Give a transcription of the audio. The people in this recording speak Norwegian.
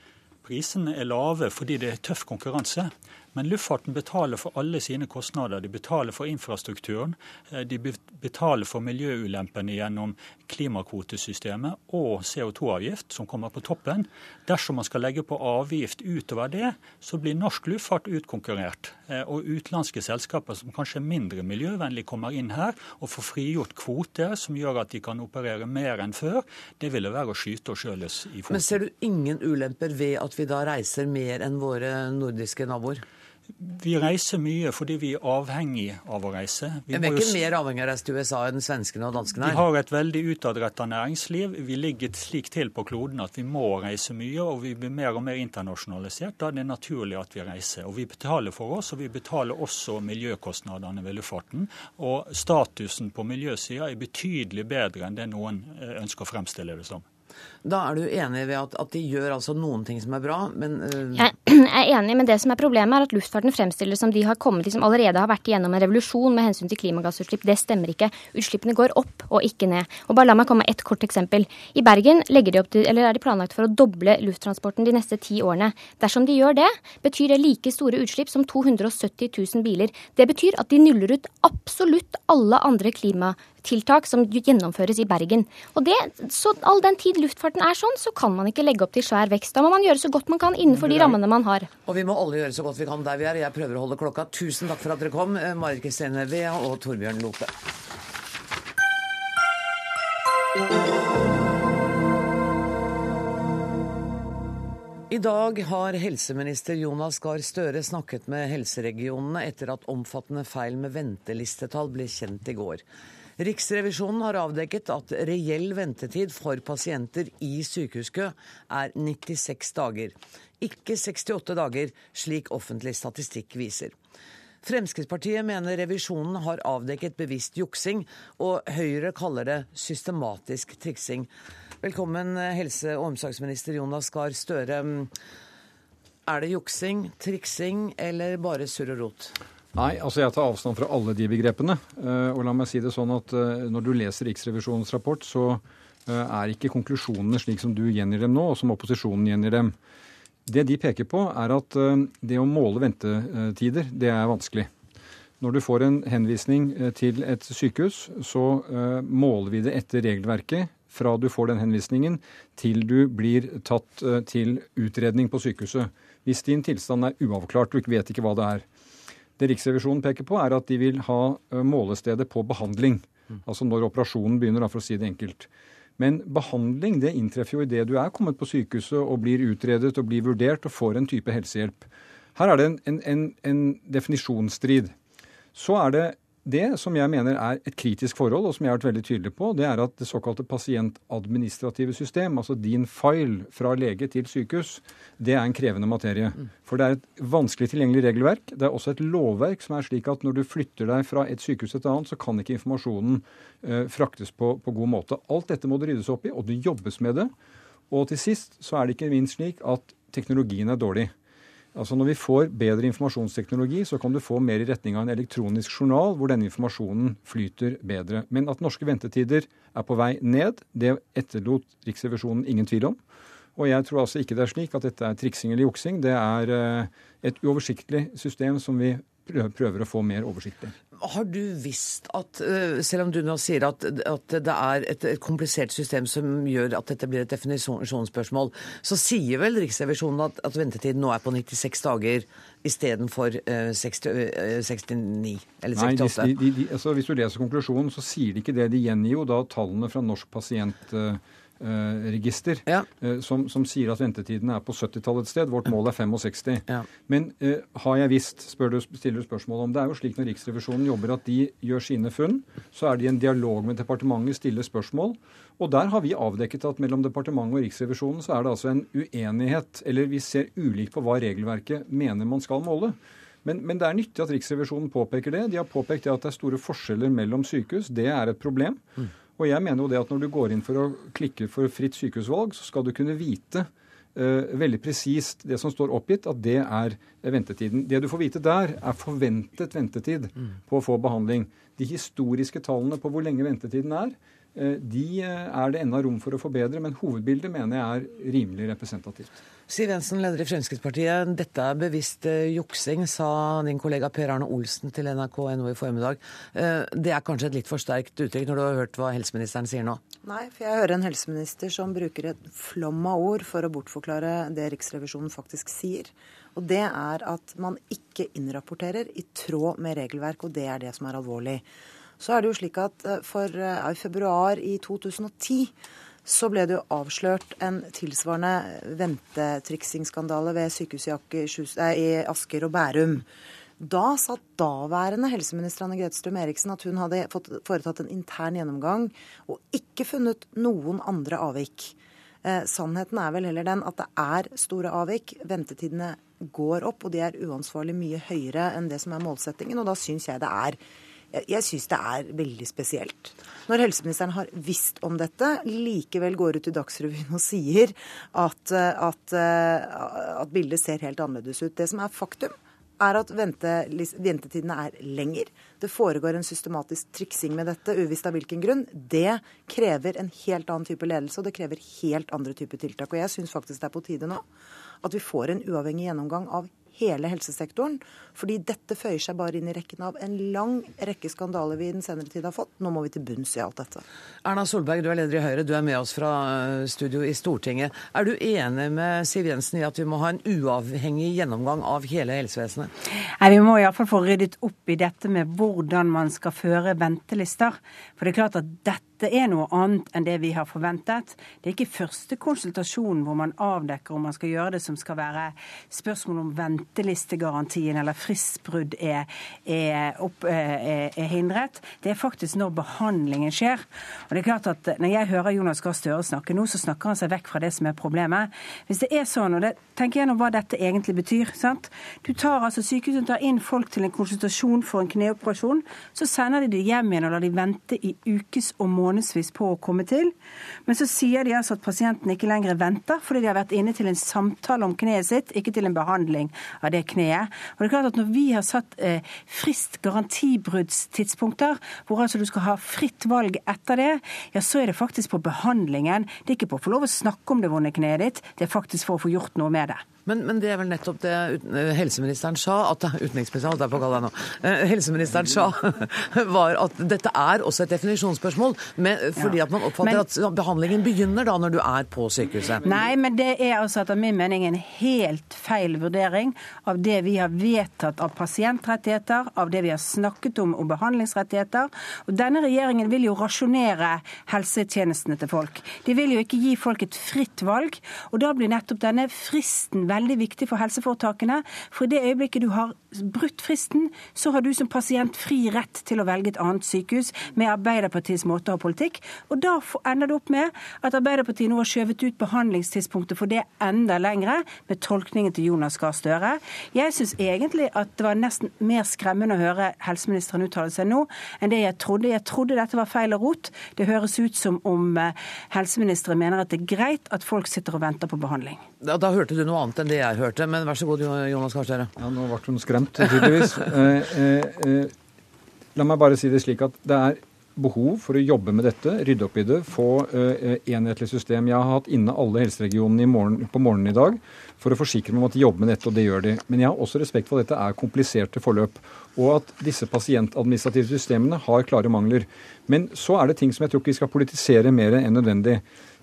Prisene er lave fordi det er tøff konkurranse. Men luftfarten betaler for alle sine kostnader. De betaler for infrastrukturen, eh, de betaler for miljøulempene gjennom klimakvotesystemet og CO2-avgift, som kommer på toppen. Dersom man skal legge på avgift utover det, så blir norsk luftfart utkonkurrert. Eh, og utenlandske selskaper som kanskje er mindre miljøvennlige, kommer inn her og får frigjort kvoter som gjør at de kan operere mer enn før. Det ville være å skyte oss sjøl i foten. Men ser du ingen ulemper ved at vi da reiser mer enn våre nordiske naboer? Vi reiser mye fordi vi er avhengig av å reise. Vi er ikke mer avhengig av å reise til USA enn svenskene og danskene er? Vi har et veldig utadretta næringsliv. Vi ligger slik til på kloden at vi må reise mye, og vi blir mer og mer internasjonalisert. Da er det naturlig at vi reiser. Og vi betaler for oss, og vi betaler også miljøkostnadene ved luftfarten. Og statusen på miljøsida er betydelig bedre enn det noen eh, ønsker å fremstille det som. Da er du enig ved at, at, de gjør altså noen ting som er bra, men uh... Jeg er enig, men det som er problemet er at luftfarten fremstilles som de har kommet, liksom allerede har vært igjennom en revolusjon med hensyn til klimagassutslipp. Det stemmer ikke. Utslippene går opp og ikke ned. Og bare La meg komme med ett kort eksempel. I Bergen legger de opp til, eller er de planlagt for å doble lufttransporten de neste ti årene. Dersom de gjør det, betyr det like store utslipp som 270 000 biler. Det betyr at de nuller ut absolutt alle andre klimatiltak som gjennomføres i Bergen. Og det, så All den tid luftfarten er sånn, så kan man ikke legge opp til svær vekst. Da må man gjøre så godt man kan innenfor de rammene man har. Og vi må alle gjøre så godt vi kan der vi er. Jeg prøver å holde klokka. Tusen takk for at dere kom, eh, Marit Kristine Wea og Torbjørn Lope. I dag har helseminister Jonas Gahr Støre snakket med helseregionene etter at omfattende feil med ventelistetall ble kjent i går. Riksrevisjonen har avdekket at reell ventetid for pasienter i sykehuskø er 96 dager, ikke 68 dager, slik offentlig statistikk viser. Fremskrittspartiet mener revisjonen har avdekket bevisst juksing, og Høyre kaller det systematisk triksing. Velkommen, helse- og omsorgsminister Jonas Gahr Støre. Er det juksing, triksing eller bare surr og rot? Nei, altså jeg tar avstand fra alle de begrepene. Eh, og la meg si det sånn at eh, når du leser Riksrevisjonens rapport, så eh, er ikke konklusjonene slik som du gjengir dem nå, og som opposisjonen gjengir dem. Det de peker på, er at det å måle ventetider, det er vanskelig. Når du får en henvisning til et sykehus, så måler vi det etter regelverket fra du får den henvisningen til du blir tatt til utredning på sykehuset. Hvis din tilstand er uavklart, du vet ikke hva det er. Det Riksrevisjonen peker på, er at de vil ha målestedet på behandling. Altså når operasjonen begynner, for å si det enkelt. Men behandling det inntreffer jo idet du er kommet på sykehuset og blir utredet og blir vurdert og får en type helsehjelp. Her er det en, en, en definisjonsstrid. Så er det det som jeg mener er et kritisk forhold, og som jeg har vært veldig tydelig på, det er at det såkalte pasientadministrative system, altså din file fra lege til sykehus, det er en krevende materie. For det er et vanskelig tilgjengelig regelverk. Det er også et lovverk som er slik at når du flytter deg fra et sykehus til et annet, så kan ikke informasjonen eh, fraktes på, på god måte. Alt dette må det ryddes opp i, og det jobbes med det. Og til sist så er det ikke minst slik at teknologien er dårlig. Altså Når vi får bedre informasjonsteknologi, så kan du få mer i retning av en elektronisk journal hvor denne informasjonen flyter bedre. Men at norske ventetider er på vei ned, det etterlot Riksrevisjonen ingen tvil om. Og jeg tror altså ikke det er slik at dette er triksing eller juksing. Det er eh, et uoversiktlig system som vi prøver å få mer oversiktlig. Har du visst at, eh, selv om du nå sier at, at det er et, et, komplisert system som gjør at dette blir et definisjonsspørsmål, så sier vel Riksrevisjonen at, at ventetiden nå er på 96 dager istedenfor uh, 69 eller 68? Nei, de, de, de, altså, hvis du leser konklusjonen, så sier de ikke det. De gjengir jo da tallene fra Norsk pasient... Eh, register ja. Eh, som, som, sier at ventetiden er på 70-tallet et sted. Vårt mål er 65. Ja. Men uh, har jeg visst, du, stiller du spørsmål om. Det er jo slik når Riksrevisjonen jobber at de gjør sine funn, så er de i en dialog med departementet, stiller spørsmål. Og der har vi avdekket at mellom departementet og Riksrevisjonen så er det altså en uenighet, eller vi ser ulikt på hva regelverket mener man skal måle. Men, men, det er nyttig at Riksrevisjonen påpeker det. De har påpekt det at det er store forskjeller mellom sykehus. Det er et problem. Mm. Og jeg mener jo det at når du går inn for å klikke for fritt sykehusvalg, så skal du kunne vite uh, veldig presist det som står oppgitt, at det er ventetiden. Det du får vite der, er forventet ventetid mm. på å få behandling. De historiske tallene på hvor lenge ventetiden er, de uh, er det ennå rom for å forbedre, men hovedbildet mener jeg er rimelig representativt. Siv Jensen, leder i Fremskrittspartiet. Dette er bevisst eh, juksing, sa din kollega Per Arne Olsen til NRK.no i formiddag. Eh, det er kanskje et litt for sterkt uttrykk når du har hørt hva helseministeren sier nå? Nei, for jeg hører en helseminister som bruker et flom av ord for å bortforklare det Riksrevisjonen faktisk sier. Og det er at man ikke innrapporterer i tråd med regelverk, og det er det som er alvorlig. Så er det jo slik at eh, for i februar i 2010 så ble det jo avslørt en tilsvarende ventetriksingsskandale ved sykehuset i Asker og Bærum. Da sa daværende helseminister Anne Grete Strøm Eriksen at hun hadde foretatt en intern gjennomgang og ikke funnet noen andre avvik. Eh, sannheten er vel heller den at det er store avvik. Ventetidene går opp, og de er uansvarlig mye høyere enn det som er målsettingen. Og da syns jeg det er jeg, jeg syns det er veldig spesielt. Når helseministeren har visst om dette, likevel går ut i Dagsrevyen og sier at, at, at bildet ser helt annerledes ut. Det som er faktum, er at ventetidene er lenger. Det foregår en systematisk triksing med dette, uvisst av hvilken grunn. Det krever en helt annen type ledelse, og det krever helt andre typer tiltak. Og jeg syns faktisk det er på tide nå at vi får en uavhengig gjennomgang av hele helsesektoren. Fordi dette føyer seg bare inn i rekken av en lang rekke skandaler vi i den senere tid har fått. Nå må vi til bunns i alt dette. Erna Solberg, du er leder i Høyre, du er med oss fra eh, studio i Stortinget. Er du enig med Siv Jensen i at vi må ha en uavhengig gjennomgang av hele helsevesenet? Nei, Vi må iallfall få ryddet opp i dette med hvordan man skal føre ventelister. For det er klart at dette dette er noe annet enn det vi har forventet. Det er ikke første konsultasjon hvor man avdekker om man skal gjøre det som skal være spørsmål om ventelistegarantien eller fristbrudd er, er, opp, er, er, hindret. Det er faktisk når behandlingen skjer. Og det er klart at Når jeg hører Jonas Gahr Støre snakke nå, så snakker han seg vekk fra det som er problemet. Hvis det er sånn, og det, tenk gjennom hva dette egentlig betyr. sant? Du tar altså Sykehuset tar inn folk til en konsultasjon for en kneoperasjon. Så sender de dem hjem igjen og lar de vente i ukes og månedsvis på å komme til. Men så sier de altså at pasienten ikke lenger venter, fordi de har vært inne til en samtale om kneet sitt, ikke til en behandling av det kneet. Og det er klart at Når vi har satt eh, frist garantibruddstidspunkter, hvor altså du skal ha fritt valg etter det, ja, så er det faktisk på behandlingen. Det er ikke på å få lov å snakke om det vonde kneet ditt, det er faktisk for å få gjort noe med det. Men, men, det er vel nettopp det eh, helseministeren sa at Utenriksministeren, holdt jeg på å kalle deg nå. Eh, helseministeren sa var at dette er også et definisjonsspørsmål. Med, fordi ja. at man oppfatter men, at behandlingen begynner da når du er på sykehuset. Nei, men det er altså etter min mening en helt feil vurdering av det vi har vedtatt av pasientrettigheter, av det vi har snakket om om behandlingsrettigheter. Og denne regjeringen vil jo rasjonere helsetjenestene til folk. De vil jo ikke gi folk et fritt valg. Og da blir nettopp denne fristen veldig viktig for helseforetakene. For i det øyeblikket du har brutt fristen, så har du som pasient fri rett til å velge et annet sykehus med Arbeiderpartiets måte å ha politikk. Og da ender det opp med at Arbeiderpartiet nå har skjøvet ut behandlingstidspunktet for det enda lengre, med tolkningen til Jonas Gahr Støre. Jeg syns egentlig at det var nesten mer skremmende å høre helseministeren uttale seg nå, enn det jeg trodde. Jeg trodde dette var feil og rot. Det høres ut som om eh, helseministeren mener at det er greit at folk sitter og venter på behandling. Da, da hørte du noe annet enn det jeg hørte, men vær så god, Jonas Gahr Støre. Ja, nå ble hun skremt, tydeligvis. eh, eh, eh, la meg bare si det slik at det er behov for å jobbe med dette, rydde opp i det, få uh, enhetlig system. Jeg har hatt inne alle helseregionene morgen, på morgenen i dag for å forsikre meg om at de jobber med dette, og det gjør de. Men jeg har også respekt for at dette er kompliserte forløp, og at disse pasientadministrative systemene har klare mangler. Men så er det ting som jeg tror ikke vi skal politisere mer enn nødvendig.